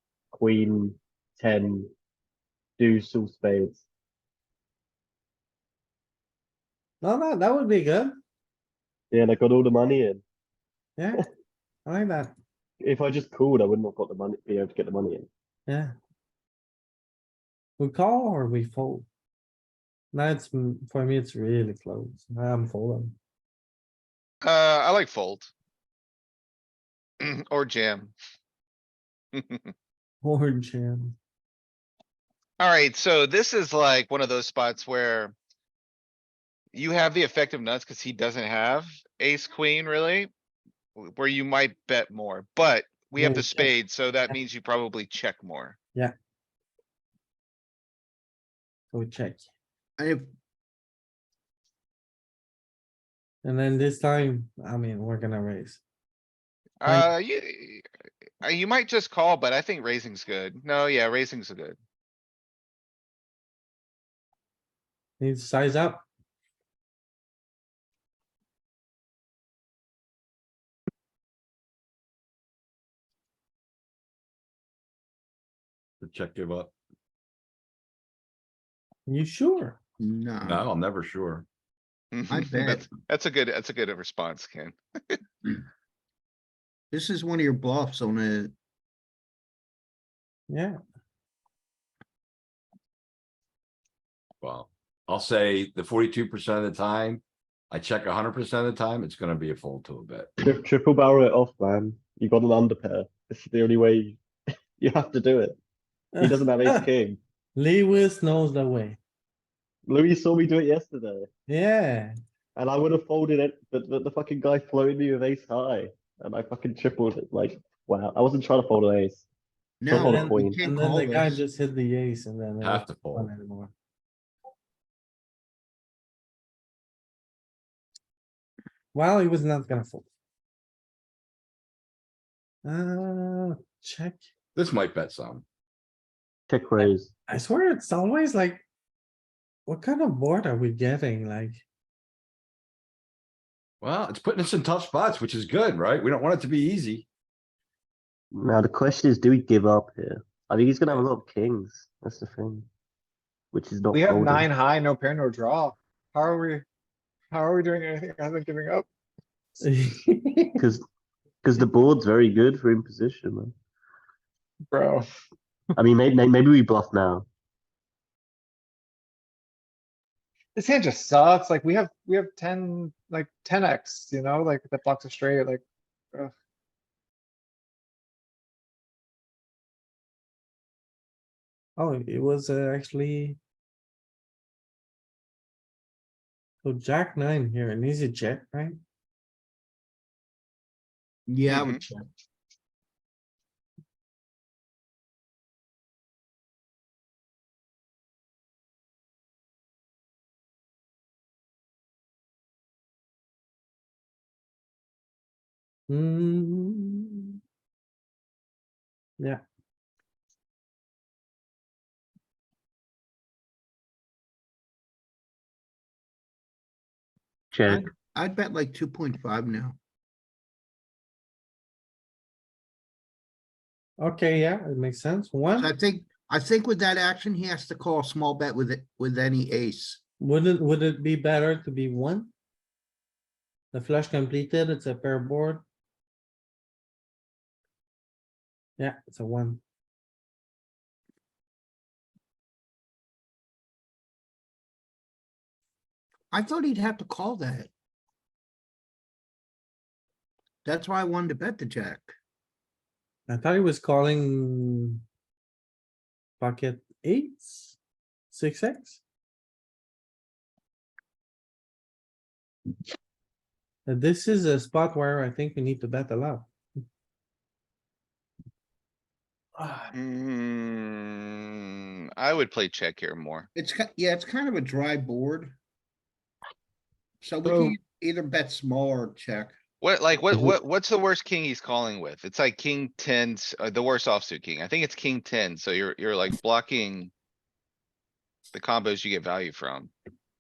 queen ten deuce all spades. no, Oh, no, that would be good. Yeah, and I got all the money in. Yeah, I like that. If I just called, I wouldn't have got the money. Be able to get the money in. Yeah. We call or we fold? Now it's, mm, for me, it's really close. I'm folding. Uh, I like fold. Or jam. Or jam. Alright, so this is like one of those spots where. You have the effective nuts cuz he doesn't have ace queen really. w- Where you might bet more, but we have Yeah, the check. spade, so that means you probably check more. So we check. I have, And then this time, I mean, we're gonna raise. Right. Uh, you, uh, you might just call, but I think raising's good. No, yeah, raising's good. Need to size up. The check give up? You sure? no, No, I'm never sure. I bet. That's- That's a good, that's a good response, Ken. This is one of your bluffs on a, Yeah, Well, I'll say the forty-two percent of the time, I check hundred percent of the time, it's gonna be a fold to a bit. Tri- triple barrel it off, man. You got an underpair. It's the only way. You, you have to do it. He doesn't have ace king. Lewis knows the way. Louis saw me do it yesterday, Yeah, and I would have folded it, but, but the fucking guy floated me with ace high, and I fucking tripled it. Like wow, I wasn't trying to fold an ace. now Call then we queen. can't and then call the guy this. just hit the ace and then. uh, it Have wasn't to fun fold. anymore. Well, he was not gonna fold. Uh, check. This might bet some. Check raise. I swear it's always like. What kind of board are we getting? Like, Well, it's putting us in tough spots, which is good, right? We don't want it to be easy. Now the question is, do we give up here? I think he's gonna have a lot of kings. That's the thing, which is not. We have folding. nine high, no pair, no draw. How are we? How are we doing anything other than giving up? because because the board's very good for imposition. Man. Bro, I mean, maybe maybe we bluff now. this hand just sucks. Like, we have, we have ten, like ten X, you know, like the blocks are straight, like. ugh. oh, it was uh, actually. So jack nine here, an easy check, right? Yeah, I would check. Hmm. Yeah. Check. I'd bet like two point five now. Okay, yeah, it makes sense. I One, think, I think with that action, he has to call a small bet with it, with any ace. wouldn't, would it be better to be one? The flush completed, it's a pair board. Yeah, it's a one. I thought he'd have to call that. That's why I wanted to bet the jack. I thought he was calling pocket eights, six X. And This is a spot where I think we need to bet a lot. Mm, I would play check here more. It's, ki- yeah, it's kind of a dry board. So we So- can either bet small or check. What, like, what, Mhm. what, what's the worst king he's calling with? It's like king tens, uh, the worst offsuit king. I think it's king ten, so you're, you're like blocking. The combos you get value from.